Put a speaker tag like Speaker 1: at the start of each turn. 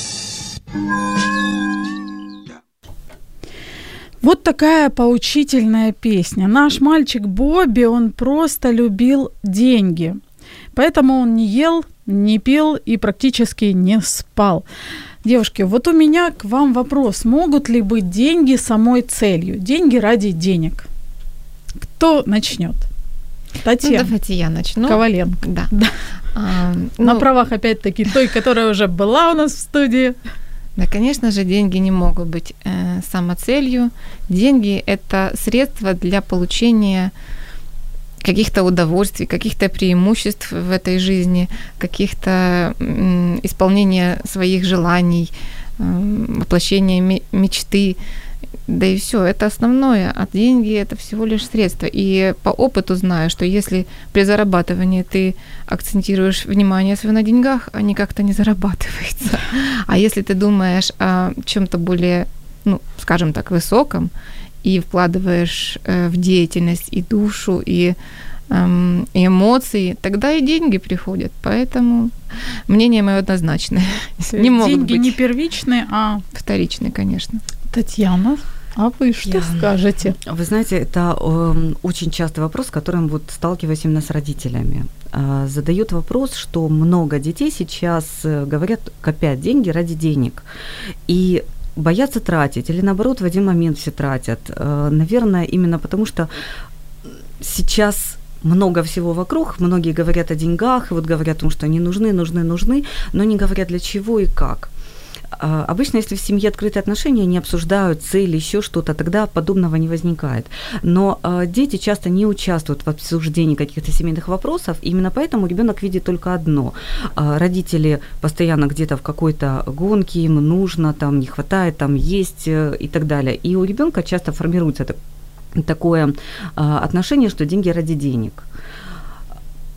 Speaker 1: Вот такая поучительная песня. Наш мальчик Бобби, он просто любил деньги. Поэтому он не ел, не пил и практически не спал. Девушки, вот у меня к вам вопрос. Могут ли быть деньги самой целью? Деньги ради денег. Кто начнет?
Speaker 2: Татьяна. Ну, давайте я начну.
Speaker 1: Коваленко.
Speaker 2: Да. да.
Speaker 1: А, ну, На правах, опять-таки, той, которая уже была у нас в студии.
Speaker 2: Да, конечно же, деньги не могут быть э, самоцелью. Деньги – это средство для получения каких-то удовольствий, каких-то преимуществ в этой жизни, каких-то исполнения своих желаний, воплощения мечты. Да и все, это основное, а деньги это всего лишь средство. И по опыту знаю, что если при зарабатывании ты акцентируешь внимание свое на деньгах, они как-то не зарабатываются. А если ты думаешь о чем-то более, ну, скажем так, высоком, и вкладываешь э, в деятельность и душу, и, эм, эмоции, тогда и деньги приходят. Поэтому мнение мое однозначное.
Speaker 1: Не могут деньги быть не первичные, а
Speaker 2: вторичные, конечно.
Speaker 1: Татьяна, а вы что Я... скажете?
Speaker 3: Вы знаете, это э, очень частый вопрос, с которым вот сталкиваюсь именно с родителями. Э, задают вопрос, что много детей сейчас э, говорят, копят деньги ради денег. И боятся тратить или наоборот в один момент все тратят. Э, наверное, именно потому что сейчас много всего вокруг, многие говорят о деньгах, и вот говорят о том, что они нужны, нужны, нужны, но не говорят для чего и как. А, обычно, если в семье открытые отношения, они обсуждают цели, еще что-то, тогда подобного не возникает. Но а, дети часто не участвуют в обсуждении каких-то семейных вопросов, именно поэтому ребенок видит только одно. А, родители постоянно где-то в какой-то гонке, им нужно, там не хватает, там есть э, и так далее. И у ребенка часто формируется такое отношение, что деньги ради денег.